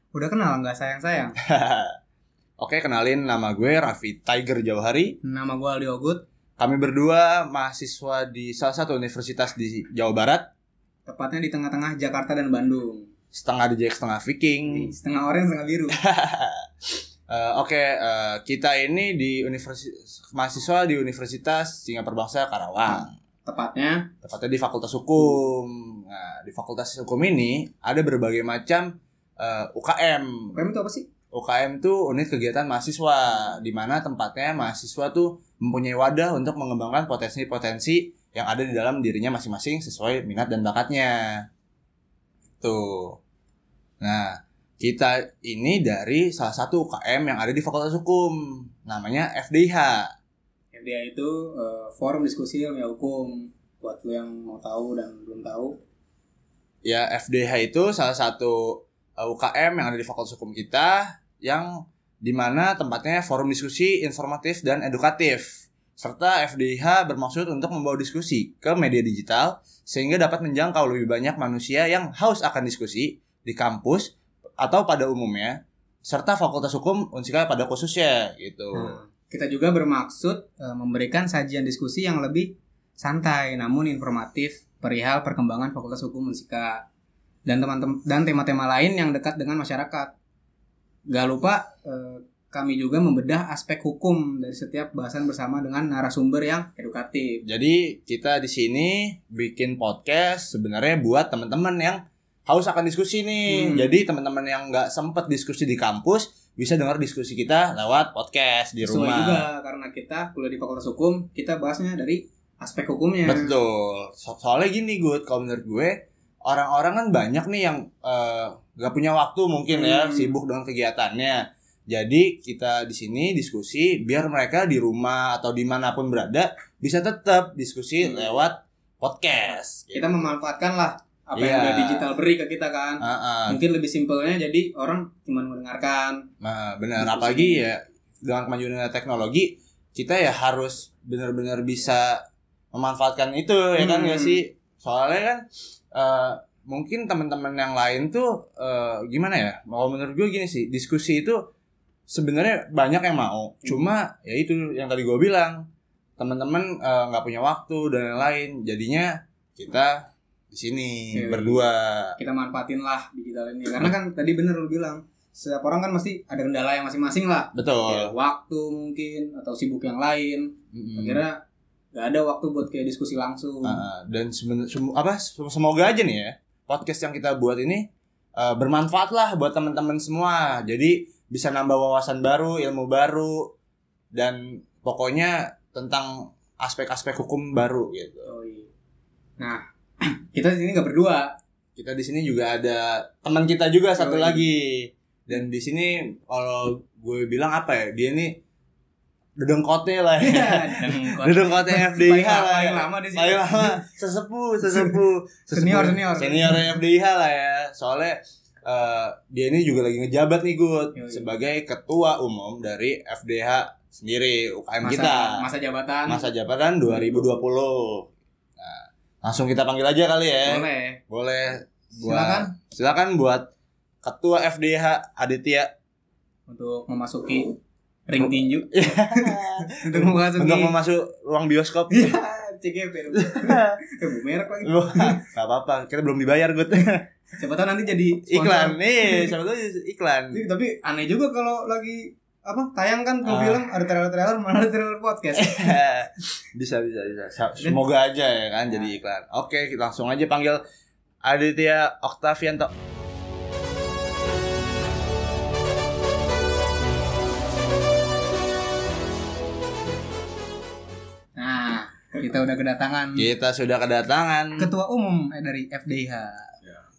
Udah kenal nggak sayang-sayang? Oke, kenalin nama gue Raffi Tiger Jauhari. Nama gue Aldi Ogut, Kami berdua mahasiswa di salah satu universitas di Jawa Barat. tepatnya di tengah-tengah Jakarta dan Bandung. Setengah DJ, setengah Viking. Setengah orange, setengah biru. Eh, Oke, eh, kita ini di universitas mahasiswa di Universitas Singa Perbangsa Karawang. Tepatnya, Tepatnya di Fakultas Hukum. Nah, di Fakultas Hukum ini ada berbagai macam eh, UKM. UKM itu apa sih? UKM tuh unit kegiatan mahasiswa di mana tempatnya mahasiswa tuh mempunyai wadah untuk mengembangkan potensi-potensi yang ada di dalam dirinya masing-masing sesuai minat dan bakatnya. Tuh. Nah, kita ini dari salah satu UKM yang ada di Fakultas Hukum, namanya FDIH. FDA itu eh, forum diskusi ilmiah hukum. Buat lo yang mau tahu dan belum tahu. Ya, FDIH itu salah satu eh, UKM yang ada di Fakultas Hukum kita yang di mana tempatnya forum diskusi informatif dan edukatif. Serta FDIH bermaksud untuk membawa diskusi ke media digital sehingga dapat menjangkau lebih banyak manusia yang haus akan diskusi di kampus atau pada umumnya serta Fakultas Hukum Unsika pada khususnya gitu. Nah, kita juga bermaksud eh, memberikan sajian diskusi yang lebih santai namun informatif perihal perkembangan Fakultas Hukum Unsika dan teman-teman dan tema-tema lain yang dekat dengan masyarakat. Gak lupa eh, kami juga membedah aspek hukum dari setiap bahasan bersama dengan narasumber yang edukatif. Jadi kita di sini bikin podcast sebenarnya buat teman-teman yang haus akan diskusi nih. Hmm. Jadi teman-teman yang nggak sempet diskusi di kampus bisa dengar diskusi kita lewat podcast di Sesuai rumah. juga karena kita kuliah di Fakultas Hukum, kita bahasnya dari aspek hukumnya. Betul. So- soalnya gini gue, kalau menurut gue orang-orang kan banyak nih yang eh, nggak punya waktu mungkin ya, Hmm. sibuk dengan kegiatannya. Jadi kita di sini diskusi biar mereka di rumah atau dimanapun berada bisa tetap diskusi Hmm. lewat podcast. Kita memanfaatkan lah apa yang Iya. Ah. udah digital beri ke kita kan. Heeh. mungkin lebih simpelnya jadi orang cuma mendengarkan Nah, benar. Diskusi. Apalagi ya dengan kemajuan teknologi, kita ya harus benar-benar bisa memanfaatkan itu ya kan Hmm. ya sih. Soalnya kan eh, mungkin teman-teman yang lain tuh eh, gimana ya? Mau menurut gue gini sih, diskusi itu sebenarnya banyak yang mau. Hmm. Cuma ya itu yang tadi gue bilang, teman-teman eh, nggak punya waktu dan lain-lain. Jadinya kita di sini Iya. berdua. kita manfaatin lah digital ini karena kan tadi bener lu bilang setiap orang kan pasti ada kendala yang masing-masing lah Ya, Betul. waktu mungkin atau sibuk yang lain Mm-mm. akhirnya nggak ada waktu buat kayak diskusi langsung Nah, dan seben- sem- apa sem- semoga aja nih ya podcast yang kita buat ini eh, bermanfaat lah buat teman-teman semua. Jadi bisa nambah wawasan baru, ilmu baru dan pokoknya tentang aspek-aspek hukum baru gitu. Oh, iya. nah kita di sini nggak berdua Kita di sini juga ada teman kita juga satu Yoi. lagi. Dan di sini kalau gue bilang apa ya? Dia ini dedengkotnya lah ya. Dedengkotnya Iya. Paling FDIH lama- lah. paling ya. lama di sini Paling lama sesepuh, sesepuh, sesepuh. Senior, senior. Senior FDIH lah ya. Soalnya eh, dia ini juga lagi ngejabat nih Gut Yoi. sebagai ketua umum dari FDH sendiri UKM masa, kita. masa jabatan Masa jabatan 2020. Nah, langsung kita panggil aja kali ya. boleh Boleh. Buat, silakan Silakan buat ketua FDH Aditya untuk memasuki ring tinju untuk untuk memasuki memasuk ruang bioskop. Iya, CGP dong. Eh, bu, merek lagi. Wah, nggak apa-apa, kita belum dibayar Gut. Siapa tahu nanti jadi sponsor. iklan nih, siapa tahu iklan. Tapi- Tapi aneh juga kalau lagi apa tayang kan tuh Ah. film ada trailer-trailer malah ada trailer podcast. bisa bisa bisa Sa- semoga aja ya kan jadi iklan oke kita langsung aja panggil Aditya Oktavianto Nah, kita udah kedatangan kita sudah kedatangan ketua umum eh, dari FDH.